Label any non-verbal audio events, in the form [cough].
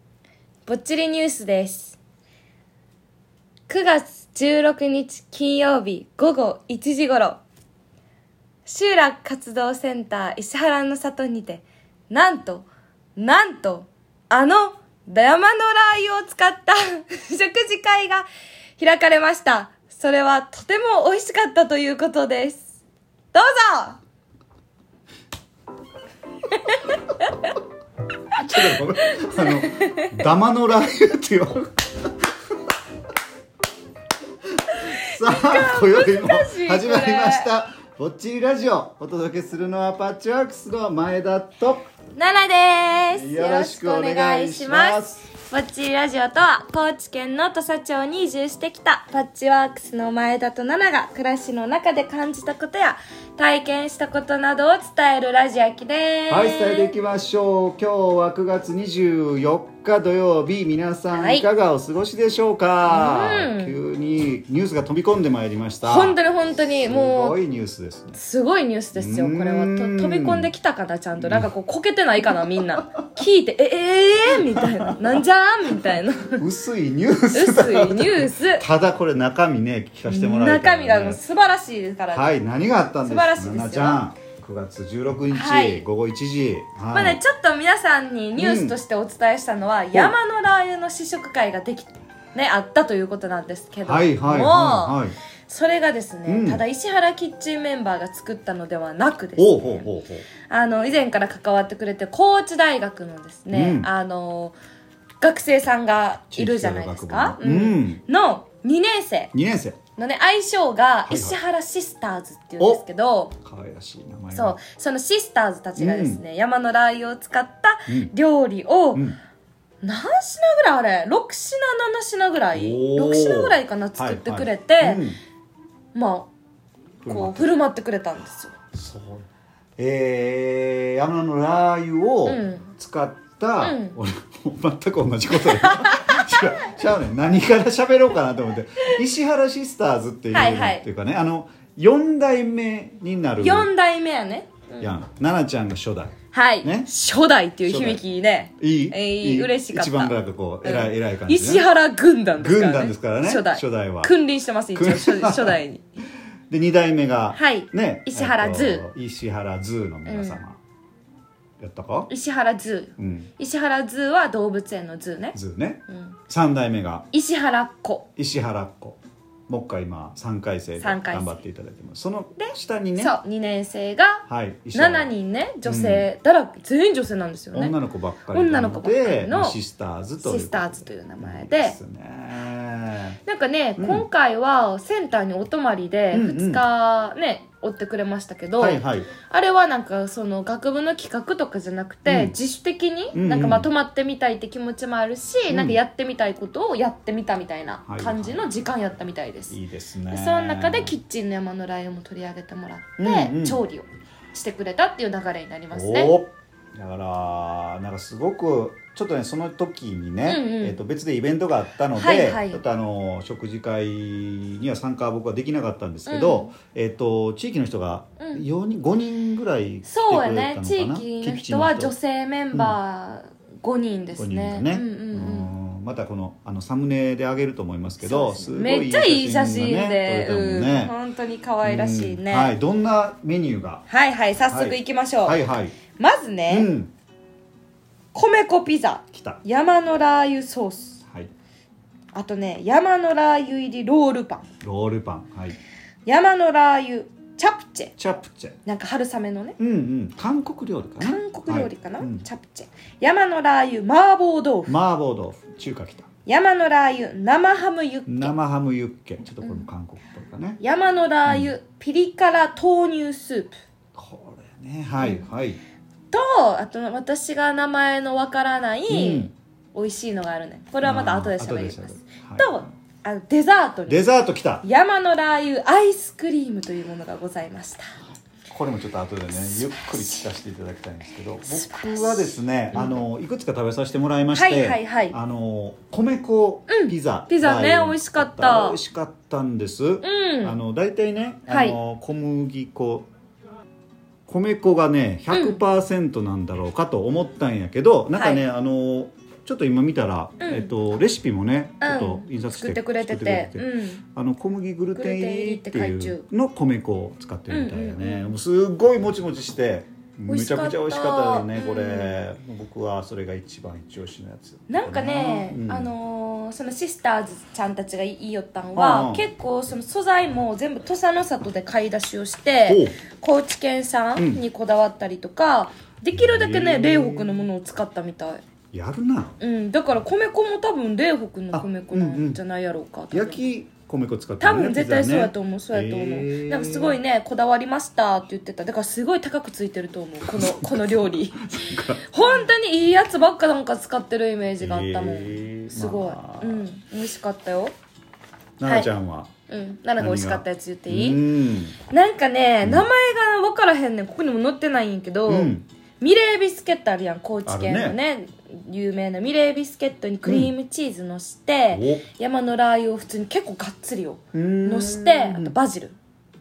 ぼっちりニュースです9月16日金曜日午後1時ごろ集落活動センター石原の里にてなんとなんとあの山のラー油を使った [laughs] 食事会が開かれましたそれはとても美味しかったということですどうぞちょっとごめん。あの、ダマのラー油ってよ。さあ、今宵も難しい始まりました。ぼっちりラジオ、お届けするのはパッチワークスの前田と。奈良ですよろしくお願いしますぼっちりラジオとは高知県の土佐町に移住してきたパッチワークスの前田と奈々が暮らしの中で感じたことや体験したことなどを伝えるラジアキですはい、伝えていきましょう。今日は9月24日土曜日、皆さはんいいかがお過ごしでしょうか。うん急にニュースが飛び込んでまいりました。本当に本当にすもごういニュースですね。すごいニュースですよこれはうとーん飛び込んできたかなちゃんとなんかこうこけてないかなみんな聞いてえええー、みたい [laughs] ななんじゃーんみたいな薄いニュースだ薄いなニュースただこれ中身ね聞かせてもらえた中らね身がもう素晴らしいですからねはい、何があったんですか、素晴らしいですよななちゃん。9月16日、はい午後1時。はいまあね、ちょっと皆さんにニュースとしてお伝えしたのは、山のラー油の試食会ができ、ね、あったということなんですけども、はいはいはいはい。それがですね、うんただ石原キッチンメンバーが作ったのではなくですねおうほうほうほう。あの以前から関わってくれて高知大学のですね、うんあの学生さんがいるじゃないですか、地域うの学部のんの2年生2年生。のね愛称がいはい石原シスターズっていうんですけど、可愛らしい名前そうが。そのシスターズたちがですね、山のラー油を使ったうん料理を、うん。何品ぐらいあれ6品7品ぐらいおー6品ぐらいかな作ってくれて、はいはいまあうんこう振る舞ってくれたんですよそう。えー、山のラー油をうん使った、うん俺も全く同じことだよ [laughs] 違うちゃうねん何から喋ろうかなと思って石原シスターズっていう、はいはいっていうかねあの4代目になる4代目やね、うんやん奈々ちゃんが初代はい、ね初代っていう響きねいい、えー嬉しかった一番なんかこう偉い、うん偉い感じ、ね、石原軍団ですからね軍団ですからね初代初代は君臨してます一応君初初代にで二代目が、はいね石原ズーえっと石原ズーの皆様、やったか石原ズーうん石原ズーは動物園のズーね、ズーねうん、三代目が石原っ子石原っ子もう一回今三回生で三頑回生張っていただいてますその下にねそう2年生がはい石7人ね女性だらけ、全員女性なんですよね女の子ばっかりな女の子ばっかりのシスターズというシスターズという名前いいですねなんかね、うん今回はセンターにお泊まりでうんうん2日ね、追ってくれましたけど、はいはいあれはなんかその学部の企画とかじゃなくて、うん自主的にうんうんなんかまあ泊まってみたいって気持ちもあるし、うんなんかやってみたいことをやってみたみたいなはいはい感じの時間やったみたいです、いいですでねその中でキッチンの山のライオンも取り上げてもらって、うんうん調理をしてくれたっていう流れになりますねおーだからなんかすごくちょっとねその時にね、うんうんえー、と別でイベントがあったので、はいはいちょっとあの食事会には参加は僕はできなかったんですけど、えー、と地域の人がうん4人、5人ぐらい来てくそうやれたのかなね地域の人は女性メンバー5人です5人ねがね、うんうんうんうんまたこのあのサムネで上げると思いますけそどうすですごねめっちゃいい写真がねで、撮れたもんうん、ね、本当に可愛らしいね、うんは、はいい、どんなメニューがはい早速行きましょう、はいはい、まずね、うん米粉ピザ来た山のラー油ソースはいあとね山のラー油入りロールパンロールパンはい山のラー油チャプチェチャプチェなんか春雨のねうんうん韓国料理かな韓国料理かな、はいうんチャプチェ山のラー油麻婆豆腐麻婆豆腐中華きた山のラー油生ハムユッケ生ハムユッケちょっとこれも韓国っぽいかね、山のラー油、ピリ辛豆乳スープこれねはいはい、とあと私が名前のわからない、うん美味しいのがあるねここれはまた後で喋りますとはあのデザートい、にデザートきた山のラー油アイスクリームというものがございましたこれもちょっと後でねゆっくり聞かせていただきたいんですけど僕はですね、あのいくつか食べさせてもらいまして、はいはいはいあの米粉ピザ、ピザねが美味しかった美味しかったんです、うんあの大体ね、あの小麦粉米粉がね100%なんだろうかと思ったんやけど、なんかね、あのちょっと今見たら、うんえっと、レシピもね、うんちょっと印刷して作ってくれて作ってくれてうんあの小麦グルテン入りってグルテンい入りってうの米粉を使ってるみたいだうんうね、んうもうすっごいもちもちして美め味しちかゃったくちゃ美味しかったよねこれ、僕はそれが一番一押しのやつなんかね、うんあのーそのシスターズちゃんたちが言いよったんうんは、うん結構その素材も全部土佐の里で買い出しをしおうて高知県産にこだわったりとか、できるだけへねー嶺北のものを使ったみたい、やるなうん、だから米粉も多分嶺北の米粉なんじゃないやろうか、多分焼き米粉使って多るね分絶対そうやと思う、そうやと思う、へーなんかすごいねこだわりましたって言ってただからすごい高くついてると思うこ [laughs] のこの料理本当にいいやつばっかなんか使ってるイメージがあったもん、へーすごい、まうあん美味しかったよ奈々ちゃんは、うん奈々が美味しかったやつ言っていい、うんなんかね、名前が分からへんねんここにも載ってないんやけど、うんミレービスケットあるやん高知県あのるね有名なミレービスケットにクリームチーズのして、山のラー油を普通に結構がっつりをおうんのしてあとバジル